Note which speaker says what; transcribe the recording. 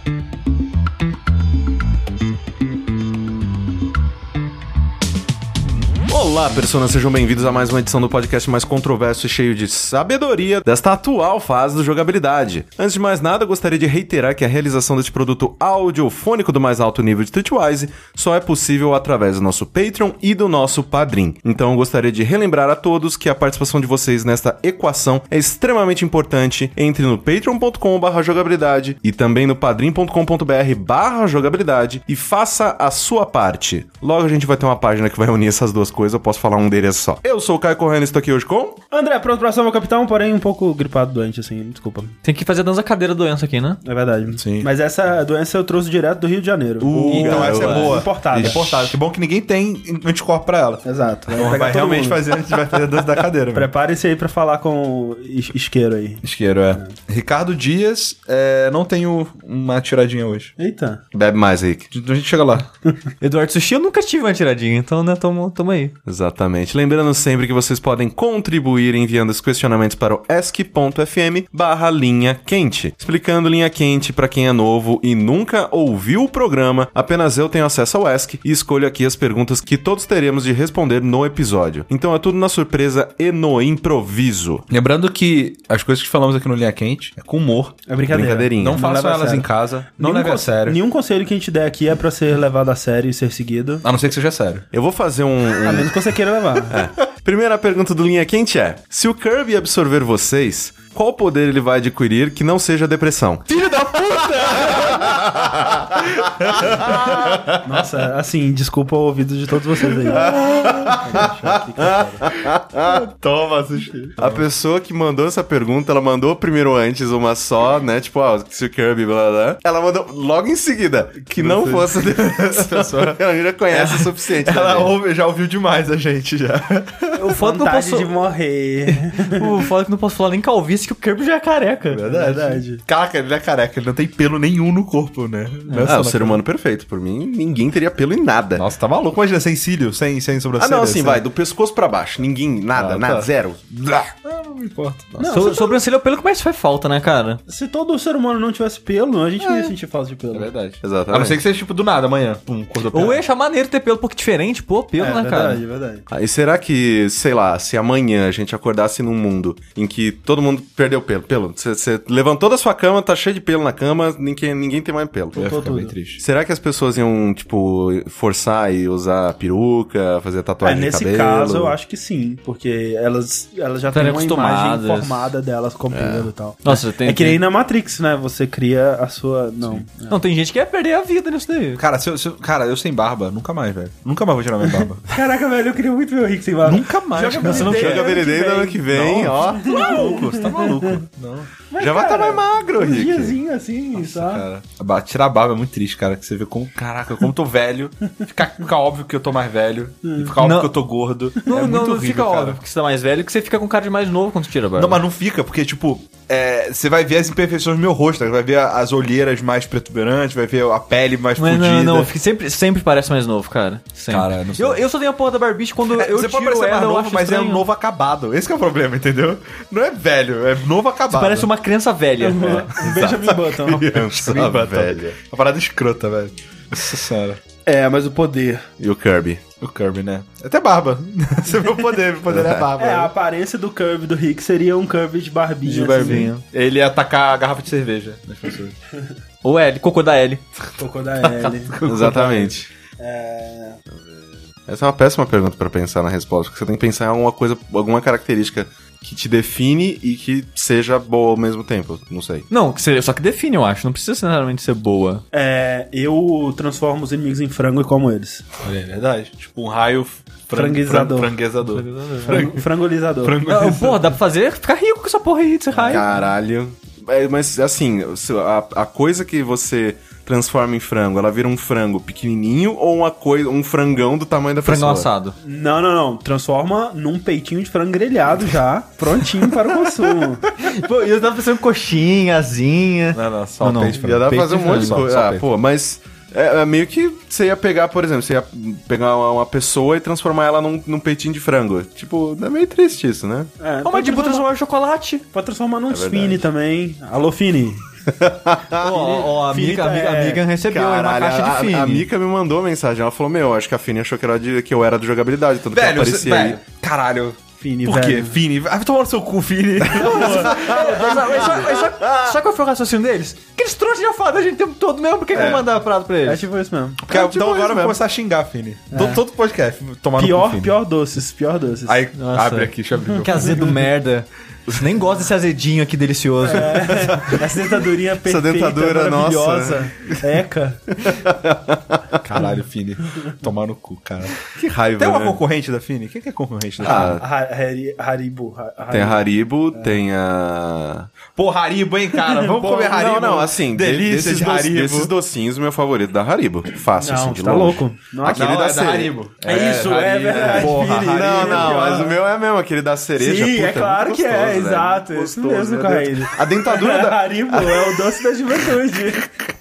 Speaker 1: Olá, pessoas, sejam bem-vindos a mais uma edição do podcast mais controverso e cheio de sabedoria desta atual fase do jogabilidade. Antes de mais nada, gostaria de reiterar que a realização deste produto audiofônico do mais alto nível de Streetwise só é possível através do nosso Patreon e do nosso Padrim. Então, gostaria de relembrar a todos que a participação de vocês nesta equação é extremamente importante. Entre no patreon.com/barra jogabilidade e também no padrim.com.br/barra jogabilidade e faça a sua parte. Logo a gente vai ter uma página que vai unir essas duas coisas, eu posso falar um deles só. Eu sou o Caio Corrêa e estou aqui hoje com...
Speaker 2: André, pronto pra ação, meu capitão, porém um pouco gripado doente, assim, desculpa.
Speaker 3: Tem que fazer dança cadeira doença aqui, né?
Speaker 2: É verdade.
Speaker 1: Sim.
Speaker 2: Mas essa doença eu trouxe direto do Rio de Janeiro.
Speaker 1: Uh,
Speaker 2: então essa é
Speaker 1: garoto.
Speaker 2: boa. Importada.
Speaker 4: Reportagem. Que bom que ninguém tem anticorpo pra ela.
Speaker 2: Exato. Vai, pegar
Speaker 4: Vai
Speaker 2: todo
Speaker 4: realmente
Speaker 2: mundo.
Speaker 4: fazer, a gente vai fazer a dança da cadeira. velho.
Speaker 2: Prepare-se aí pra falar com o is- isqueiro aí.
Speaker 4: Isqueiro, é. Ricardo Dias, é, não tenho uma tiradinha hoje. Então
Speaker 2: Eita.
Speaker 1: Bebe mais, Rick.
Speaker 4: A gente chega lá.
Speaker 3: Eduardo Sushi eu nunca tive uma tiradinha, então, né, tamo, tamo aí.
Speaker 1: Exatamente. Lembrando sempre que vocês podem contribuir enviando os questionamentos para o ask.fm barra linha quente. Explicando linha quente para quem é novo e nunca ouviu o programa, apenas eu tenho acesso ao ask e escolho aqui as perguntas que todos teremos de responder no episódio. Então é tudo na surpresa e no improviso.
Speaker 4: Lembrando que as coisas que falamos aqui no Linha Quente é com humor.
Speaker 2: É brincadeira.
Speaker 1: Brincadeirinha.
Speaker 4: Não, façam
Speaker 2: leva a
Speaker 4: elas
Speaker 2: sério.
Speaker 4: em casa. Não leve a
Speaker 2: conse-
Speaker 4: sério.
Speaker 2: Nenhum conselho que a gente der aqui é pra ser levado a sério e ser seguido.
Speaker 4: A não ser que seja sério.
Speaker 1: Eu vou fazer um- um...
Speaker 2: A menos que você queira levar.
Speaker 1: Primeira pergunta do Linha Quente é: se o Kirby absorver vocês, qual poder ele vai adquirir que não seja depressão?
Speaker 2: Nossa, assim, desculpa o ouvido de todos vocês aí. Deixa eu ficar sério.
Speaker 4: Toma, assistir.
Speaker 1: A pessoa que mandou essa pergunta, ela mandou primeiro antes uma só, né? Tipo, ah, se o Kirby, blá blá blá. Ela mandou logo em seguida que não, fosse depressão. Ela já conhece o suficiente. né?
Speaker 4: Ela é
Speaker 1: também.
Speaker 4: ouve- já ouviu demais a gente já.
Speaker 3: O foda, é que não
Speaker 2: Vontade
Speaker 3: posso,
Speaker 2: de morrer.
Speaker 3: o foda é que não posso falar nem calvície que o Kirby já é careca.
Speaker 2: Verdade.
Speaker 4: Caraca, ele é careca, ele não tem pelo nenhum no corpo, né? Não é só
Speaker 1: Ah, o
Speaker 4: na
Speaker 1: ser
Speaker 4: cara.
Speaker 1: humano perfeito. Por mim, ninguém teria pelo em nada.
Speaker 4: Nossa, tá maluco? Imagina, sem cílio, sem, sem
Speaker 1: ah,
Speaker 4: sobrancelha.
Speaker 1: não, assim,
Speaker 4: sem-
Speaker 1: vai, do pescoço pra baixo. Ninguém, nada,
Speaker 4: Ah,
Speaker 1: nada,
Speaker 4: tá.
Speaker 1: zero. Blá.
Speaker 4: Ah, não importa.
Speaker 3: So- sobrancelha é o pelo que mais faz falta, né, cara?
Speaker 2: Se todo ser humano não tivesse pelo, a gente não ia sentir falta de pelo.
Speaker 4: É verdade.
Speaker 1: Exatamente.
Speaker 4: A não ser que seja tipo do nada amanhã. Pum, cor do pé.
Speaker 3: Ou ia achar maneiro ter pelo um pouco diferente, pô, pelo, né,
Speaker 2: É, verdade,
Speaker 3: cara?
Speaker 2: verdade.
Speaker 1: Aí Ah, será que, sei lá, se amanhã a gente acordasse num mundo em que todo mundo perdeu pelo, pelo, você levantou da sua cama, tá cheio de pelo na cama, ninguém, ninguém tem mais pelo.
Speaker 4: Eu ia ficar
Speaker 2: tudo.
Speaker 4: bem triste.
Speaker 1: Será que as pessoas iam, tipo, forçar e usar peruca, fazer
Speaker 2: É,
Speaker 1: tatuagem de
Speaker 2: nesse
Speaker 1: cabelo?
Speaker 2: caso, eu acho que sim, porque elas, elas já têm
Speaker 3: Estarem
Speaker 2: uma imagem
Speaker 3: acostumadas.
Speaker 2: formada delas
Speaker 1: É.
Speaker 2: com pelo e tal.
Speaker 3: Nossa, tem-
Speaker 2: É que nem
Speaker 3: tem-
Speaker 2: na Matrix, né? Você cria a sua... Não.
Speaker 3: Não, tem gente que ia perder a vida nisso daí.
Speaker 4: Cara, se eu, se eu- cara, eu sem barba, nunca mais, velho. Nunca mais vou tirar minha barba.
Speaker 2: Caraca, velho, eu queria muito ver o Rick sem barba.
Speaker 4: nunca mais.
Speaker 2: Joga
Speaker 4: cara.
Speaker 2: Você não
Speaker 1: Não
Speaker 2: Joga
Speaker 1: chega
Speaker 2: Benedeito
Speaker 1: ano que vem, ó.
Speaker 4: Tá maluco, você tá maluco. Não,
Speaker 1: Já vai estar mais magro,
Speaker 2: Um
Speaker 1: Rick.
Speaker 2: diazinho assim, sabe?
Speaker 4: cara. A ba- Tirar a barba é muito triste, cara. Que você vê como. Caraca, como eu tô velho. Fica, fica óbvio que eu tô mais velho. E fica óbvio
Speaker 3: Não.
Speaker 4: que eu tô gordo.
Speaker 3: Não,
Speaker 4: é
Speaker 3: não,
Speaker 4: muito
Speaker 3: não
Speaker 4: horrível,
Speaker 3: fica
Speaker 4: cara.
Speaker 3: óbvio que você tá mais velho, que você fica com cara de mais novo quando você tira a barba.
Speaker 4: Não, mas não fica, porque, tipo, é, você vai ver as imperfeições do meu rosto, tá? vai ver a- as olheiras mais protuberantes, vai ver a pele mais
Speaker 3: Mas
Speaker 4: fodida.
Speaker 3: não, não, fica- sempre, sempre parece mais novo, cara. Sempre.
Speaker 4: Cara, não sei.
Speaker 3: eu, eu só tenho a porra da barbicha quando
Speaker 4: É,
Speaker 3: eu
Speaker 4: você
Speaker 3: tiro
Speaker 4: pode parecer
Speaker 3: ela,
Speaker 4: mais
Speaker 3: eu
Speaker 4: novo,
Speaker 3: acho
Speaker 4: mas é
Speaker 3: estranho.
Speaker 4: um novo acabado. Esse que é o problema, entendeu? Não é velho, é novo acabado.
Speaker 3: Parece uma criança velha. É.
Speaker 2: Um Benjamin Button.
Speaker 4: criança
Speaker 1: Nossa,
Speaker 4: velha.
Speaker 1: velha.
Speaker 4: tá Uma parada escrota, velho. Nossa senhora.
Speaker 2: É, mas o poder...
Speaker 1: E o Kirby.
Speaker 4: O Kirby, né? Até barba. Você viu o poder, meu poder é barba.
Speaker 2: É, a
Speaker 4: né?
Speaker 2: aparência do Kirby do Rick seria um Kirby de barbinha.
Speaker 4: De
Speaker 2: assim.
Speaker 4: barbinha. Ele ia atacar a garrafa de cerveja nas pessoas.
Speaker 3: Ou L, cocô da L.
Speaker 2: Cocô um da Ellie.
Speaker 1: Exatamente.
Speaker 2: É,
Speaker 1: Essa é uma péssima pergunta pra pensar na resposta, porque você tem que pensar em alguma coisa, alguma característica que te define e que seja boa ao mesmo tempo. Não sei.
Speaker 3: Não, que seria- só que define, eu acho. Não precisa necessariamente ser boa.
Speaker 2: é, eu transformo os inimigos em frango e como eles.
Speaker 4: Olha, é verdade. Tipo um raio fran-
Speaker 2: Franguizador.
Speaker 4: fran- Franguezador.
Speaker 2: Frango, frangolizador.
Speaker 3: Ah, Pô, dá pra fazer ficar rico é com essa porra aí, de ser raio.
Speaker 1: Caralho. É, mas assim, se- a, a coisa que você transforma em frango? Ela vira um frango pequenininho ou uma coisa, um frangão do tamanho da
Speaker 3: Frango
Speaker 1: pessoa?
Speaker 3: assado.
Speaker 2: Não, não, não. Transforma num peitinho de frango grelhado já, prontinho para o consumo.
Speaker 3: Pô, eu tava pensando em coxinha, asinha.
Speaker 4: Não, não, só
Speaker 3: Não,
Speaker 4: o
Speaker 3: não.
Speaker 4: peito de
Speaker 1: Ia dar pra
Speaker 4: Peito
Speaker 1: fazer um monte de
Speaker 4: frango,
Speaker 1: coisa.
Speaker 4: só
Speaker 1: Ah,
Speaker 4: peito.
Speaker 1: pô, mas é, é meio que você ia pegar, por exemplo, você ia pegar uma, uma pessoa e transformar ela num, num peitinho de frango. Tipo, é meio triste isso, né?
Speaker 2: É,
Speaker 4: então
Speaker 3: Ô, Ah, mas
Speaker 2: pode,
Speaker 3: de
Speaker 2: transformar,
Speaker 3: transformar em chocolate.
Speaker 2: pode transformar num
Speaker 1: É verdade.
Speaker 2: Fini também. Alô, Fini.
Speaker 3: Ó, ó, a
Speaker 2: Finita
Speaker 3: amiga, amiga,
Speaker 2: é-
Speaker 3: amiga recebeu aí uma
Speaker 1: Tá. Caralho,
Speaker 3: caixa de fini.
Speaker 1: a, a Mika me mandou mensagem, ela falou, meu, acho que a Fini achou que, era de- que eu era de jogabilidade, tudo que
Speaker 4: Velho, você,
Speaker 1: aparecia aí.
Speaker 4: velho, caralho.
Speaker 2: Fini,
Speaker 4: Por quê?
Speaker 2: velho. É
Speaker 4: Fini, vai tomar no seu cu, Então, Fini.
Speaker 3: Mas, só- mas só- mas só- Sabe qual foi o raciocínio deles? Que eles trouxas já falam da gente o tempo todo mesmo, por que que eu vou mandar a parada pra
Speaker 2: É
Speaker 3: eles?
Speaker 2: tipo isso mesmo.
Speaker 4: Porque,
Speaker 1: É, tipo
Speaker 4: então
Speaker 1: isso
Speaker 4: agora eu vou
Speaker 1: mesmo.
Speaker 4: começar a xingar, Fini. Todo, todo podcast, tomar no cu,
Speaker 2: É. Pior,
Speaker 4: Fini.
Speaker 2: pior doces, pior doces.
Speaker 4: Aí,
Speaker 3: Nossa.
Speaker 4: abre aqui, deixa eu abrir. meu-
Speaker 3: Que azedo merda. Nem gosta desse azedinho aqui delicioso.
Speaker 1: É.
Speaker 2: Essa dentadurinha perfeita,
Speaker 1: dentadura,
Speaker 2: maravilhosa, eca.
Speaker 4: Caralho, Fini. Tomar no cu, cara.
Speaker 1: Que raiva,
Speaker 4: Tem uma
Speaker 1: né?
Speaker 4: concorrente da Fini? Quem que é concorrente da Fini?
Speaker 1: Ah,
Speaker 2: Ha- Hari- Haribo. ha-
Speaker 1: tem a
Speaker 2: Haribo.
Speaker 1: Haribo, tem a...
Speaker 4: Porra, Haribo, hein, cara? Vamos comer
Speaker 1: Não,
Speaker 4: Haribo.
Speaker 1: não, assim, de-
Speaker 4: delícia
Speaker 1: desses,
Speaker 4: de
Speaker 1: doc-
Speaker 4: Haribo.
Speaker 1: desses docinhos, meu favorito da Haribo. Fácil, assim,
Speaker 2: Não,
Speaker 1: de
Speaker 2: tá
Speaker 1: longe.
Speaker 2: louco. Não,
Speaker 1: Aquele
Speaker 4: Não,
Speaker 1: da
Speaker 4: é da
Speaker 1: cereja.
Speaker 4: Haribo.
Speaker 2: É isso, é
Speaker 4: Haribo.
Speaker 2: verdade,
Speaker 4: Porra,
Speaker 2: Fini.
Speaker 4: Haribo.
Speaker 1: Não, não,
Speaker 2: Haribo,
Speaker 1: mas
Speaker 2: ó.
Speaker 1: o meu é mesmo, aquele da cereja.
Speaker 2: Sim,
Speaker 1: puta,
Speaker 2: é claro
Speaker 1: muito
Speaker 2: que é,
Speaker 1: gostoso, velho.
Speaker 2: exato,
Speaker 1: Muito
Speaker 2: isso
Speaker 1: gostoso,
Speaker 2: mesmo,
Speaker 1: meu Deus.
Speaker 2: Caíra.
Speaker 1: A dentadura da...
Speaker 2: Haribo é o doce da juventude.